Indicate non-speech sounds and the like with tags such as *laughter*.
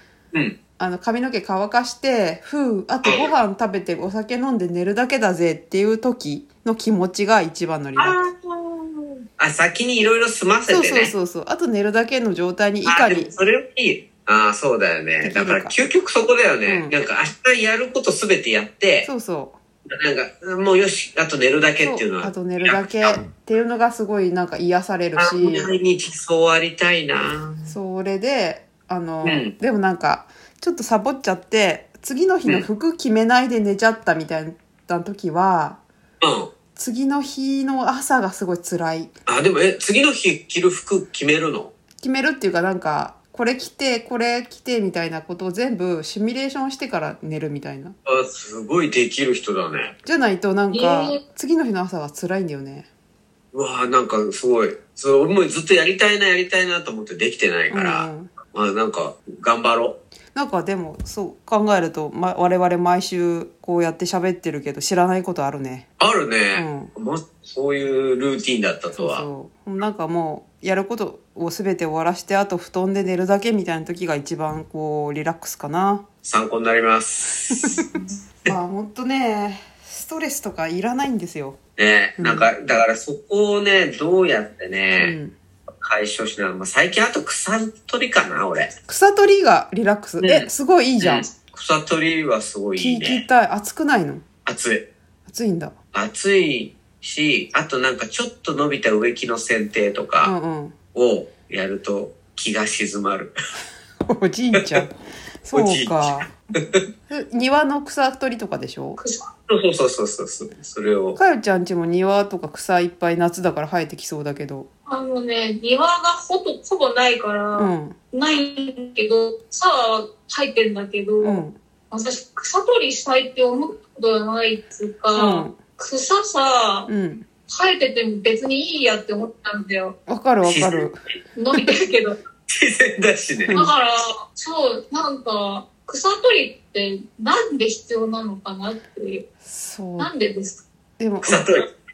うん。あの髪の毛乾かしてふうあとご飯食べてお酒飲んで寝るだけだぜっていう時の気持ちが一番のリラックああ、先にいろいろ済まスせそうてそうね。そうそうあと寝るだけの状態にいあかでにもそれはいい。ああ、そうだよね。だから究極そこだよね。うんなんか明日やることすべてやって、そうそうなんかもうよし、あと寝るだけっていうのそうあは。と寝るだけっていうのがすごいなんか癒されるあし毎日そうありたいな。それであの、うんでもなんかちょっとサボっちゃって次の日の服決めないで寝ちゃったみたいな時は、うん。次の日の朝がすごい辛いあ、でも、え、次の日着る服決めるの決めるっていうかなんかこれ着てこれ着てみたいなことを全部シミュレーションしてから寝るみたいなあ、すごいできる人だね。じゃないとなんかえー次の日の朝は辛いんだよねうわあなんかすごい。そう、俺もずっとやりたいな、やりたいなと思ってできてないうんから、まあなんか、頑張ろなんかでもそう考えると、ま、我々毎週こうやって喋ってるけど知らないことあるねう。あるね。もそういうルーティンだったとそうは。そうなんかもうやることを全て終わらしてあと布団で寝るだけみたいな時が一番こうリラックスかな参考になり *laughs* ます。まあほんとねストレスとかいらないんですよ、ね、うんなんか、だからそこをね、どうやってうね、ん、解消しながら、まあ、最近あと草取りかな、俺。草取りがリラックス。ねえ、すごいいいじゃん。うん草取りはすごいいい聞ねき。たい。暑くないの暑い。暑いんだ。暑いし、あとなんかちょっと伸びた植木の剪定とうかんうん。をやると気が静まる。おじいちゃん。そ *laughs* おじういちゃか。庭の草取りとかでしょそうそうそうそうそう。それを。 *laughs* かよちゃんちも庭とか草いっぱい夏だから生えてきそうだけど。あのね、庭がほとほぼないから、うん。ないけど、草は入ってんだけど、うん。私、草取りしたいって思ったことがないっつうか、うん。草さ、うん。生えてても別にいいやって思ったんだよ。わかるわ *laughs* かる。伸びてる *laughs* けど。自然だしね。だから、そう、なんか、草取りってなんで必要なのかなっていう。そう。なんでですかでも、草取り。